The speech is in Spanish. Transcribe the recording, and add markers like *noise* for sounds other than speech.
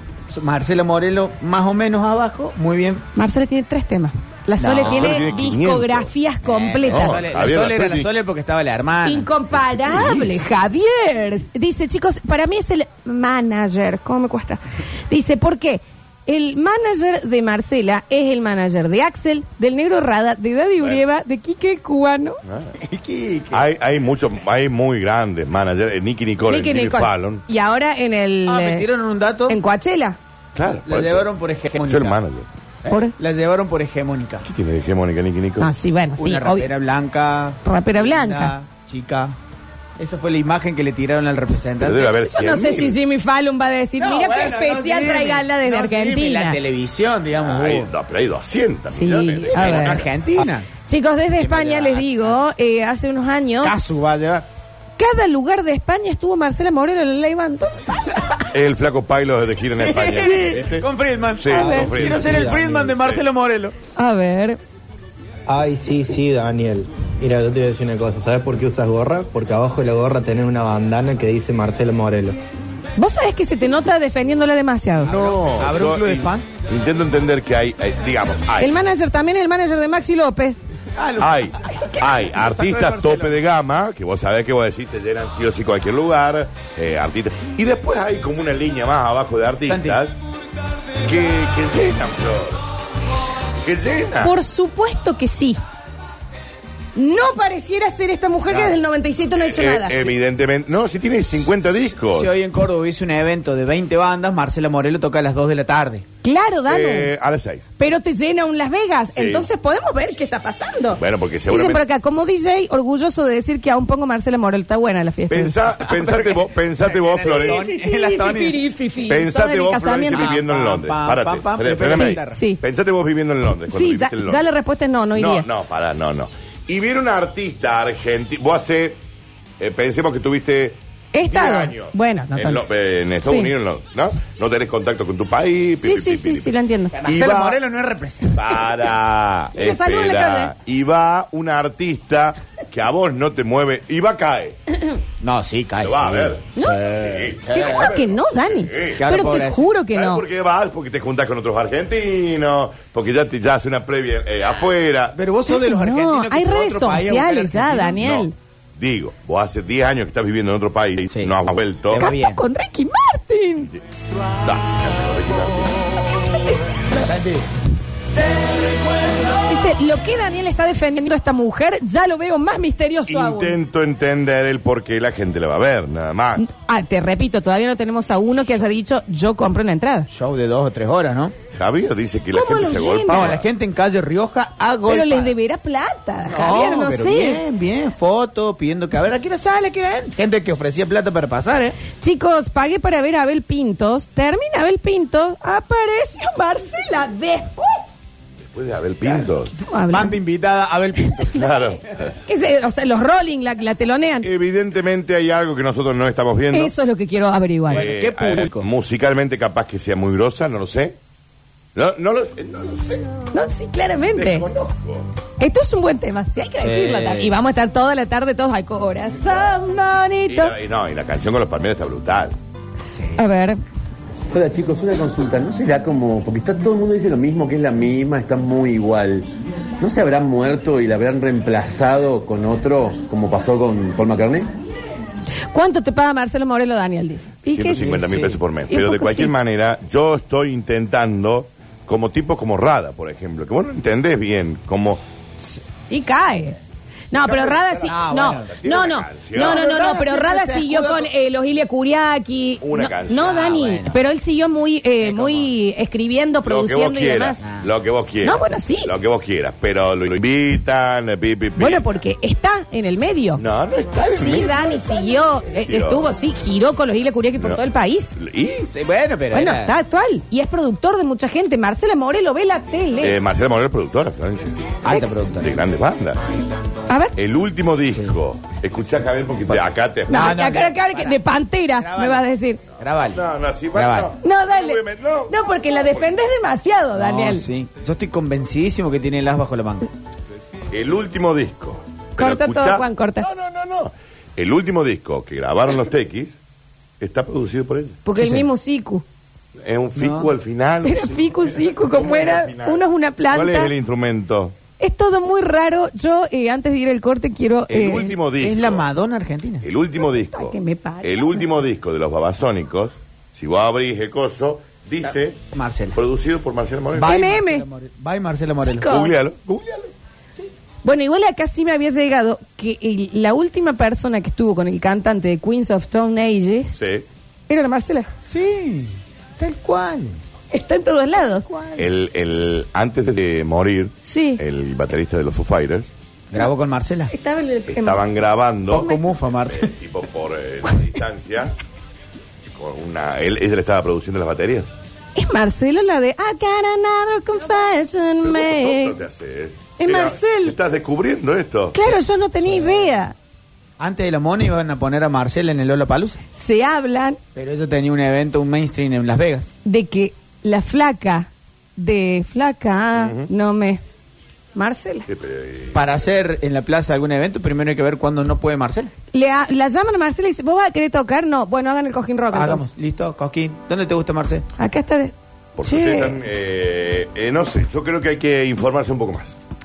Marcela Morelo más o menos abajo, muy bien. Marcela tiene tres temas. La No. Sole Marcela tiene, tiene 500. discografías La completas. no, Sole, la Javier, Sole era la la Sole porque estaba la Eh, hermana. Incomparable, Javier. Dice, chicos, para mí es el manager. ¿Cómo me cuesta? Dice, ¿por qué? El manager de Marcela es el manager de Axel, del Negro Rada, de Daddy Urieva, de Quique Cubano. Hay, hay muchos, hay muy grandes managers. eh, Nicky Nicole, Nicky Jimmy Nicole. Fallon. Y ahora en el. Ah, me eh, tiraron un dato. En Coachella. Claro, La por eso. llevaron por hegemónica. Yo el manager. ¿Eh? La llevaron por hegemónica. ¿Qué tiene de hegemónica Nicky Nicole? Ah, sí, bueno, sí, Una obvio. rapera blanca. Rapera linda, blanca. Chica. Esa fue la imagen que le tiraron al representante. Pero debe haber Yo no sé si Jimmy Fallon va a decir, No, mira bueno, qué especial no, Jimmy, traiganla desde no, Jimmy, Argentina. la televisión, digamos. Hay, hubo. no, pero hay 200 millones. de- a ver. En Argentina. Chicos, desde España les digo, eh, hace unos años, Casu va a llevar. cada lugar de España estuvo Marcela Morelo en el Live Antón. El flaco Pailo de gira en *laughs* España. ¿Viste? Con Friedman. Sí, A con ver, Friedman. Quiero ser el Friedman de Marcelo Morelo. A ver. Ay, sí, sí, Daniel. Mira, yo te voy a decir una cosa. ¿Sabes por qué usas gorra? Porque abajo de la gorra tenés una bandana que dice Marcelo Morelo. Vos sabés que se te nota defendiéndola demasiado. No, ¿Habrá yo un club de in- fan? Intento entender que hay, hay- digamos, hay. El manager también es el manager de Maxi López. Ah, Hay, hay artistas tope de gama, que vos sabés que vos decís, te llenan sí o sí cualquier lugar, eh, artistas. Y después hay como una línea más abajo de artistas que, que llenan, bro. Que Ah. llenan. Por supuesto que sí. No pareciera ser esta mujer que desde el 97 no ha hecho Eh, nada. evidentemente. No, si tiene 50 discos. Si hoy en Córdoba hubiese un evento de 20 bandas, Marcela Morelo toca a las 2 de la tarde. Claro, Danu. Eh, a las 6. Pero te llena un Las Vegas. Sí. Entonces podemos ver qué está pasando. Bueno, porque Dicen por seguramente. acá, como DJ, orgulloso de decir que aún pongo Marcela Morel. Está buena la fiesta. *laughs* Pensá- pensate vos, pensate vos, Sí, Florencia. sí, sí, Fifiri, fifiri. Todo Pensate en mi vos, Florencia, casamiento. viviendo en Pam, Londres. pam, Párate. pam, pam, Espera, pero espérame sí, ahí. sí. Pensate vos viviendo en Londres. cuando Sí, viviste ya, en Londres. ya la respuesta es no, no iría. No, no, pará, no, no. Y viene un artista argentino. Vos hace. eh, pensemos que tuviste. He estado. 10 años Bueno, no en, tanto. lo- eh, en Estados Sí. Unidos, no, ¿no? No tenés contacto con tu país. Sí, sí, sí, sí, lo entiendo. Marcelo va- Morelo no es *laughs* representante. Para. Me salió en la espera. calle. ¿eh? Y va un artista que a vos no te mueve. Y va cae. No, sí, cae. Lo va a sí. ver. Sí. Te juro que no, Dani. Claro, Pero te pobrecito. juro que ¿Sabes no. por qué vas? Porque te juntas con otros argentinos, porque ya, te, ya hace una previa eh, afuera. Pero vos sos de los No, argentinos que hay se va a redes otro país a buscar sociales ya, argentinos. Daniel. Digo, vos hace 10 años que estás viviendo en otro país, no has vuelto. Te Canta va bien. con Ricky Martin. Da, cántalo, Ricky Martin. Dice, lo que Daniel está defendiendo a esta mujer, ya lo veo más misterioso aún. Intento entender el por qué la gente la va a ver, nada más. Ah, te repito, todavía no tenemos a uno que haya dicho, yo compro una entrada. Show de dos o tres horas, ¿no? Javier dice que la ¿Cómo gente se lo llena? golpea. No, la gente en Calle Rioja a Pero golpe. les deberá plata, Javier, no pero sé. Bien, bien, foto, pidiendo que a ver, ¿a qué hora sale? ¿A qué hora entra? Gente que ofrecía plata para pasar, ¿eh? Chicos, pagué para ver a Abel Pintos. Termina Abel Pintos, apareció Marcela después. Después de Abel Pinto. ¿Cómo hablan? Manda invitada a Abel Pinto. Claro. *laughs* Que se- o sea, los Rolling la, la telonean. Evidentemente hay algo que nosotros no estamos viendo. Eso es lo que quiero averiguar. Eh, ¿qué público? eh, musicalmente capaz que sea muy grosa, no lo sé. No, no lo, eh, no lo sé. No, sí, claramente. Desconozco. Esto es un buen tema, sí, hay que decirlo también. Y vamos a estar toda la tarde todos al corazón Y bonito. la, y no, y la canción con los palmeros está brutal. A ver. Hola chicos, una consulta, ¿no será como, porque está todo el mundo dice lo mismo, que es la misma, está muy igual, ¿no se habrán muerto y la habrán reemplazado con otro, como pasó con Paul McCartney? ¿Cuánto te paga Marcelo Morelo, Daniel? Dice. ¿Y qué 150 mil sí? pesos por mes. Y un Pero de poco cualquier sí. manera, yo estoy intentando, como tipo como Rada, por ejemplo, que vos no entendés bien, como... Y cae. No, pero Rada sí. Ah, No, bueno, tiene no, una no. canción. No, no, Pero no, no. Rada Pero siempre Rada se siguió escuda con con- eh, los Ilia Kuriaki. Una No, canción. No, Dani. Ah, bueno. Pero él siguió muy, eh, muy escribiendo, Lo que vos produciendo y quieras, Ah. demás. lo que vos quieras. No, bueno, sí. Lo que vos quieras, pero lo, lo invitan, eh, pi, pi, pi. Bueno, porque está en el medio. No, no está en el Sí, medio. Dani siguió, eh, Siguió. estuvo, sí, giró con los Ilia Kuriaki por No. todo el país. Y Sí, bueno, pero. Bueno, era- está actual y es productor de mucha gente. Marcela Morelo ve la tele. eh, Marcela Morel, productora, Florencia. Alta productora. De grandes bandas. a ver. El último disco. Escuchá, Javier, porque te- acá te... No, No, que no, acá- acá- para. de pantera, Grabalo. me vas a decir. Grabale. No, no, sí, Grabalo. bueno. No, dale. No, No, porque la defendes demasiado, No, Daniel. sí. Yo estoy convencidísimo que tiene el as bajo la manga. El último disco. Pero Corta todo, escuchá- Juan, corta. No, no, no, no. El último disco que grabaron los Tequis está producido por ella. Porque Sí, el sí. mismo *laughs* Siku. Es un fico No. al final. Era fico, sicu, ¿Cómo como era, al final? uno es una planta. ¿Cuál es el instrumento? Es todo muy raro. Yo, eh, antes de ir al corte, quiero. El eh, último disco. Es la Madonna argentina. El último disco. que me parió. El último disco de los Babasónicos. Si vos abrís el coso, Dice. Marcela. Producido por Marcela Moreno. Bye, MM. Marcela More- Bye, Marcela Moreno. Chicos. Googlealo. Bueno, igual acá sí me había llegado que el- la última persona que estuvo con el cantante de Queens of Stone Ages Sí. era la Marcela. Sí, tal cual. Está en todos lados. El, el, antes de morir, Sí. el baterista de los Foo Fighters, Grabó con Marcela. Estaba en el. en- estaban grabando. Poco mufa, Marcela. eh, tipo por eh, la distancia. Con una, él, ella le estaba produciendo las baterías. Es Marcelo la de I got another confession ¿Cuánto made. te haces? Es Mira, Marcel. te Estás descubriendo esto. Claro, yo no tenía idea. Antes de la mona iban a poner a Marcela en el Lola Palusa. Se hablan Pero ella tenía un evento, un mainstream en Las Vegas. de que la flaca de flaca ah, no me. Marcela. Sí, pero, eh, Para hacer en la plaza algún evento, primero hay que ver cuándo no puede Marcela. Le ha- la llaman a Marcela y dice, ¿vos vas a querer tocar? No, bueno, hagan el cojín rock entonces. Hagamos, listo, Cosquín. ¿Dónde te gusta Marcela? Acá está de- porque Che. ustedes están, eh, eh, no sé, yo creo que hay que informarse un poco más.